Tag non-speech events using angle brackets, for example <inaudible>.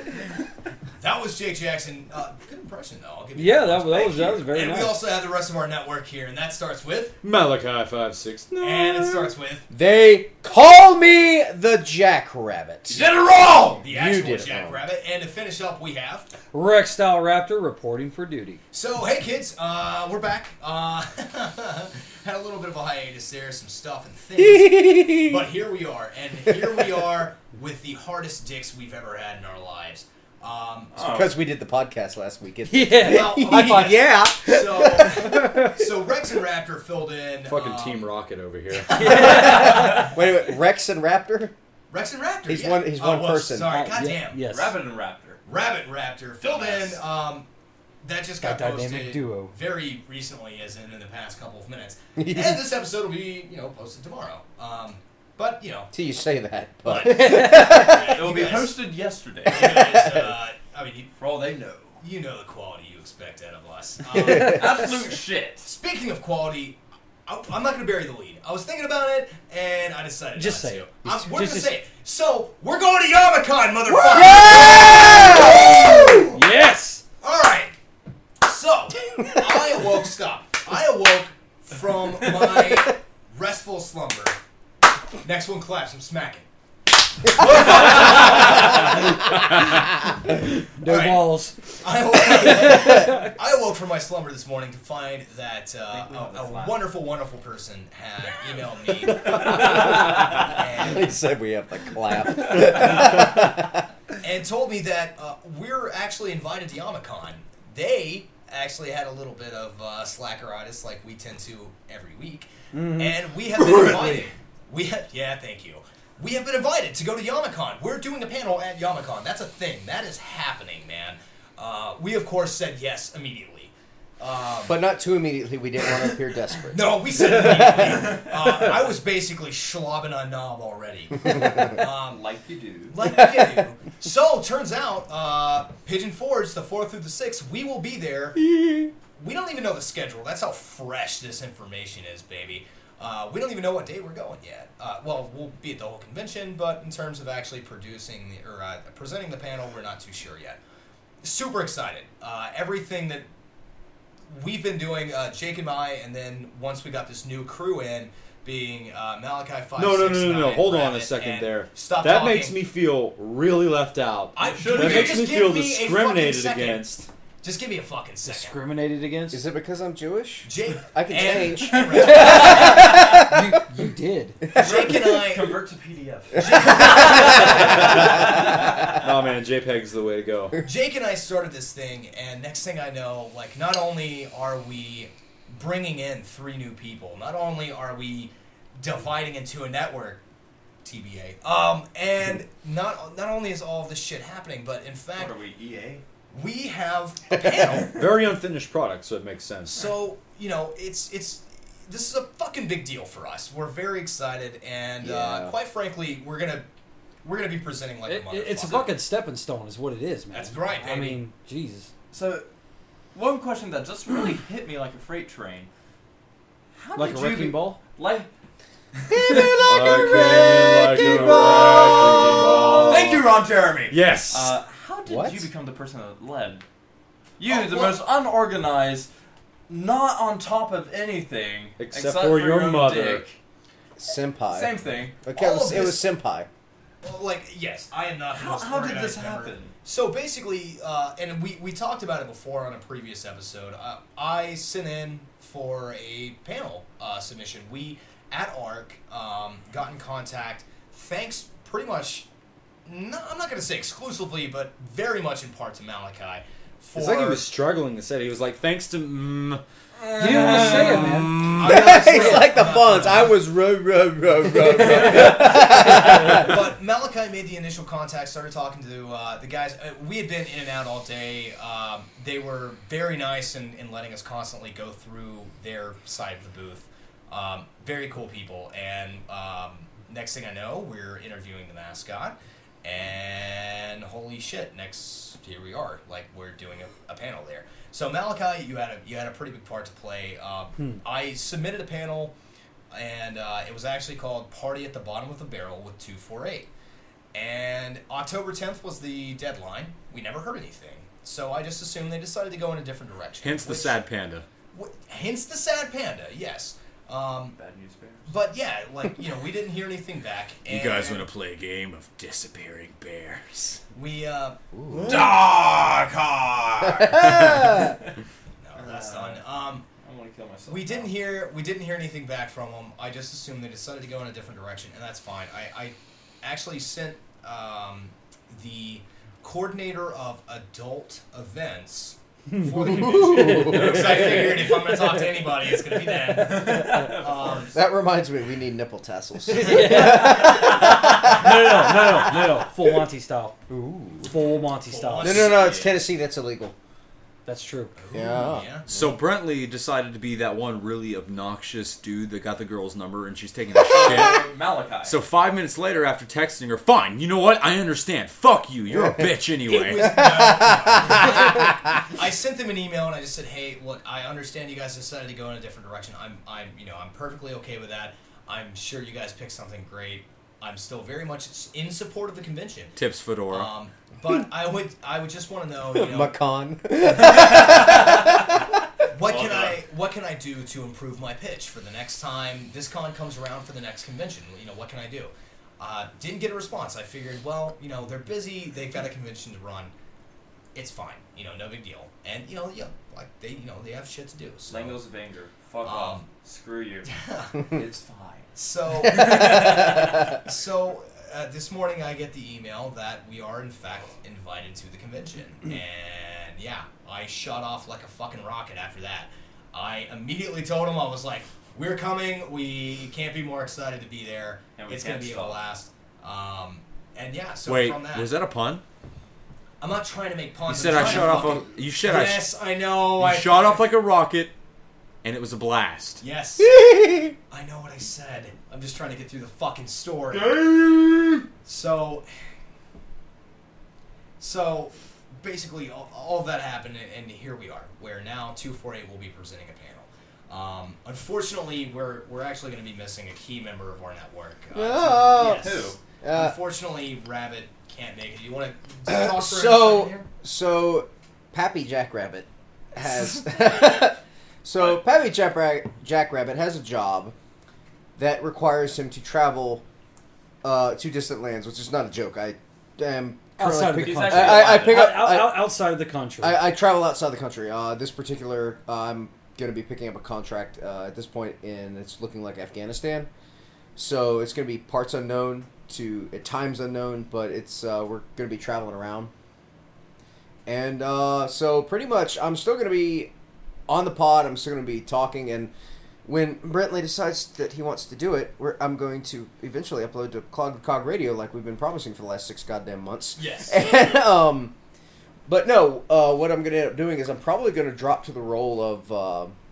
That was Jake Jackson. Uh, good impression, though. I'll give you Yeah, that, that Thank was that was very and nice. we also have the rest of our network here, and that starts with, Malachi five six nine. and it starts with They call me the Jackrabbit. Did it wrong! the You actual did it wrong. Jackrabbit. And to finish up, we have Rex Style Raptor reporting for duty. <laughs> So hey kids, uh, we're back. Uh, <laughs> had a little bit of a hiatus there, some stuff and things, but here we are, and here we are with the hardest dicks we've ever had in our lives. Um, Because we did the podcast last week. It, <laughs> <laughs> Yeah. well, I thought, yeah. So, so Rex and Raptor filled in. Fucking um, Team Rocket over here. Wait, wait, Rex and Raptor? Rex and Raptor. He's yeah. one- he's one one person. Oh, Sorry, Uh, yeah, goddamn. Yes. Rabbit and Raptor. Rabbit Raptor filled Yes. in. Um, that just got That posted dynamic duo. very recently, as in in the past couple of <laughs> minutes. and this episode will be, you know, posted tomorrow. Um, but you know, Till you say that. but But <laughs> It will you be guys- posted yesterday. you <laughs> guys, uh, I mean, you, For all they know. you know the quality you expect out of us. <laughs> Um, Absolute shit. speaking of quality. I- I'm not going to bury the lead. I was thinking about it, and I decided Just not say to. it. I'm- Just- we're just- going to just- say it. So, we're going to Yamacon, motherfucker! Yeah! Yes. All right. So I awoke. Stop. I awoke from my restful slumber. Next one claps. I'm smacking. No Alright. balls. I awoke, I awoke from my slumber this morning to find that uh, Thank you. a, a Wow. wonderful, wonderful person had emailed <laughs> me. and, They said we have the clap. and told me that uh, we're actually invited to Yamacon. They actually had a little bit of uh, slackeritis, like we tend to every week, and we have been invited. We have, yeah, thank you. We have been invited to go to Yamacon. We're doing a panel at Yamacon. That's a thing. That is happening, man. Uh, we of course said yes immediately. Um, But not too immediately. We didn't want to appear desperate. no, we said immediately. uh, I was basically schlobbing on knob already. Um, Like you <laughs> do. <laughs> like we do. So turns out, uh, Pigeon Forge, the fourth through the sixth, we will be <laughs> there. we don't even know the schedule. That's how fresh this information is, baby. Uh, we don't even know what day we're going yet. Uh, well, we'll be at the whole convention, but in terms of actually producing the, or uh, presenting the panel, we're not too sure yet. Super excited. Uh, everything that we've been doing, uh, Jake and I, and then once we got this new crew in, being uh, Malachi Five. no, no, Six, no, no, no. Nine, Hold on a Rabbit, second and there. Stop that talking. makes me feel really <laughs> left out. I should that makes just me give feel me a fucking discriminated second. against. Just give me a fucking second. Discriminated against. Is it because I'm <laughs> Jewish? Jake, I can and- change. you, you did. Jake and I. Convert to PDF. oh man, JPEG's the way to go. Jake and I started this thing, and next thing I know, like, not only are we bringing in three new people, not only are we dividing into a network, TBA, um, and not not only is all this shit happening, but in What fact, are we, EA? we have a panel Very unfinished product, so it makes sense. So you know, it's it's this is a fucking big deal for us. We're very excited, and uh, Yeah. quite frankly, we're gonna we're gonna be presenting like It- a motherfucker. it- it's a fucking stepping stone, is what it is, man. That's right, I baby. mean, Jesus. So, one question that just really hit me like a freight train. How Like a did you wrecking be- ball. Like, I came in like a wrecking ball. thank you, Ron Jeremy. Yes. Uh, how did What? you become the person that led? You, Oh, the well- most unorganized, not on top of anything Except for your own mother. dick. Senpai. Same thing. Okay, it All was, of it was this- Senpai. Well, like yes, I am not. the How, most how did this organized member. happen? So basically, uh, and we, we talked about it before on a previous episode. Uh, I sent in for a panel uh, submission. We at ARC um, got in contact, thanks pretty much. No, I'm not going to say exclusively, but very much in part to Malachi. For it's like he was struggling to say. it. He was like, "Thanks to." Mm, You didn't want to say it, man. <laughs> It's like the Fonz. I was ro ro ro ro <laughs> ro. but Malachi made the initial contact, started talking to uh, the guys. Uh, we had been in and out all day. Um, they were very nice in, in letting us constantly go through their side of the booth. Um, very cool people. And um, next thing I know, we're interviewing the mascot. And holy holy shit, next here we are. Like we're doing a, a panel there. So Malachi, you had a you had a pretty big part to play. Um, Hmm. I submitted a panel, and uh, it was actually called "Party at the Bottom of the Barrel" with two four eight. And October tenth was the deadline. We never heard anything, so I just assumed they decided to go in a different direction. Hence the which- sad panda. wh- hence the sad panda. Yes. Um, Bad news bears. but yeah, like you know, we didn't hear anything back. And to play a game of disappearing bears? We uh, Dark Heart! Ah! no, that's done. Um, I want to kill myself. we now. didn't hear we didn't hear anything back from them. I just assumed they decided to go in a different direction, and that's fine. I, I actually sent um, the coordinator of adult events for the <laughs> convention because I figured if I'm going to talk to anybody, it's going to be them. Um, That reminds me, we need nipple <laughs> tassels. no, no, no, no, no, no. Full Monty style. Ooh. Full Monty Full style. Monty. No, no, no. It's Tennessee. That's illegal. That's true. Yeah. yeah. So Brentley decided to be that one really obnoxious dude that got the girl's number and she's taking a <laughs> shit. Malachi. So five minutes later after texting her, fine, you know what? I understand. Fuck you. You're a bitch <laughs> It was- <laughs> no, anyway. no. I sent them an email and I just said, "Hey, look, I understand you guys decided to go in a different direction. I'm, I'm, you know, I'm perfectly okay with that. I'm sure you guys picked something great. I'm still very much in support of the convention. Tips Fedora. Um, but I would, I would just want to know, you know, Macan. what can Welcome. I, what can I do to improve my pitch for the next time this con comes around for the next convention? You know, what can I do? Uh, didn't get a response. I figured, well, you know, they're busy. They've got a convention to run. It's fine. You know, no big deal. And you know, yeah, like they, you know, they have shit to do. So, Langos of anger. Fuck Um, off. <laughs> Screw you. it's fine. <laughs> so, so uh, this morning I get the email that we are in fact invited to the <clears throat> convention, and yeah, I shot off like a fucking rocket after that. I immediately told him I was like, "We're coming. We can't be more excited to be there. And we It's gonna can't be a stop." blast." Um, and yeah, so Wait, from that, was that a pun? I'm not trying to make You puns. said I'm I trying to shot off fucking- a. You said I. sh- yes, I know. You I shot off like a rocket, and it was a blast. <laughs> Yes, I know what I said. I'm just trying to get through the fucking story. So, so basically, all, all that happened, and- and here we are, where now 248 will be presenting a panel. Um, unfortunately, we're we're actually going to be missing a key member of our network. Uh, No. yes. Oh, Uh, unfortunately, Rabbit can't make it. You <laughs> want to talk for a <laughs> so, second here? so, Pappy Jackrabbit <laughs> has. so, Pappy Jackra- Jackrabbit has a job that requires him to travel uh, to distant lands, which is not a joke. I am. currently Outside of the pick- country. He's I, I, I pick up. Out- I- out- outside of the country. I, I travel outside the country. Uh, this particular, uh, I'm going to be picking up a contract uh, at this point, and it's looking like Afghanistan. So it's going to be parts unknown to at times unknown, but it's uh, we're going to be traveling around. And uh, so pretty much, I'm still going to be on the pod. I'm still going to be talking, and when Brentley decides that he wants to do it, we're, I'm going to eventually upload to Clog Cog Radio, like we've been promising for the last six goddamn months. Yes. <laughs> And, um, but no, uh, what I'm going to end up doing is I'm probably going to drop to the role of uh,